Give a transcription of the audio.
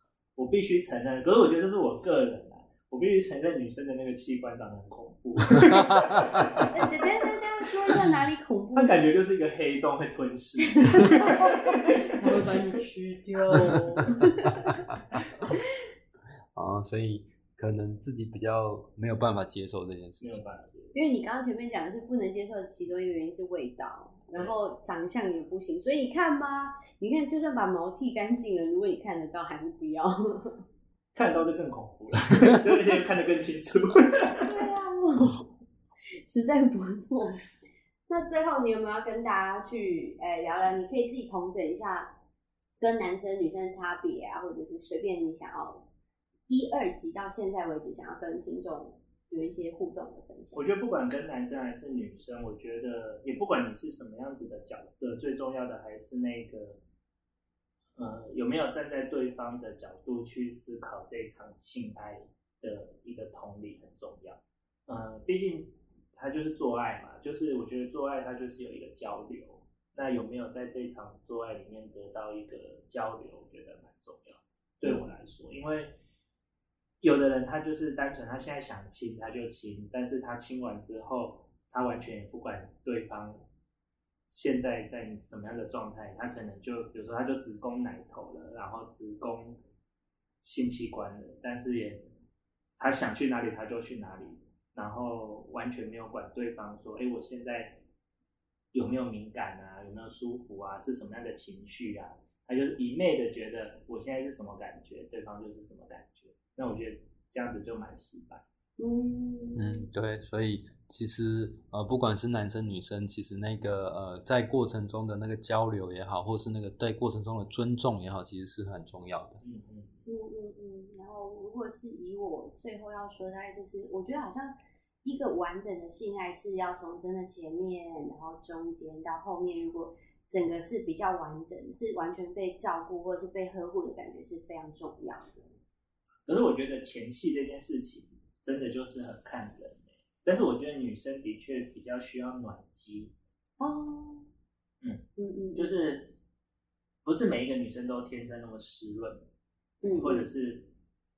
我必须承认。可是我觉得这是我个人啊，我必须承认女生的那个器官长得很恐怖，哎等等等等，说一下哪里恐怖？它感觉就是一个黑洞会吞噬。他会把你吃掉。啊，所以可能自己比较没有办法接受这件事 没有情。办法接受 因。为你刚刚前面讲的是不能接受的其中一个原因是味道，然后长相也不行，所以你看吧，你看就算把毛剃干净了，如果你看得到，还是不要。看到就更恐怖了， 而且看得更清楚。对啊，我 实在不错。那最后，你有没有要跟大家去诶、聊聊？你可以自己统整一下跟男生女生的差别啊，或者是随便你想要一二集到现在为止想要跟听众有一些互动的分享。我觉得不管跟男生还是女生，我觉得也不管你是什么样子的角色，最重要的还是那个，呃，有没有站在对方的角度去思考这场性爱的一个同理很重要。呃，毕竟它就是做爱嘛，就是我觉得做爱它就是有一个交流，那有没有在这场做爱里面得到一个交流，我觉得蛮重要的。对我来说，因为有的人他就是单纯他现在想亲他就亲，但是他亲完之后，他完全也不管对方现在在什么样的状态，他可能就比如说他就只攻奶头了，然后只攻性器官了，但是也他想去哪里他就去哪里，然后完全没有管对方说，哎，我现在有没有敏感啊，有没有舒服啊，是什么样的情绪啊，他就是一昧的觉得我现在是什么感觉，对方就是什么感觉，那我觉得这样子就蛮失败。嗯嗯，对，所以其实呃，不管是男生女生，其实那个呃，在过程中的那个交流也好，或是那个在过程中的尊重也好，其实是很重要的。嗯嗯，嗯嗯嗯，然后如果是以我最后要说，大概就是我觉得好像一个完整的性爱是要从真的前面，然后中间到后面，如果整个是比较完整，是完全被照顾或者是被呵护的感觉是非常重要的。可是我觉得前戏这件事情真的就是很看人、欸、但是我觉得女生的确比较需要暖机，哦，嗯嗯嗯，就是不是每一个女生都天生那么湿润，嗯或者是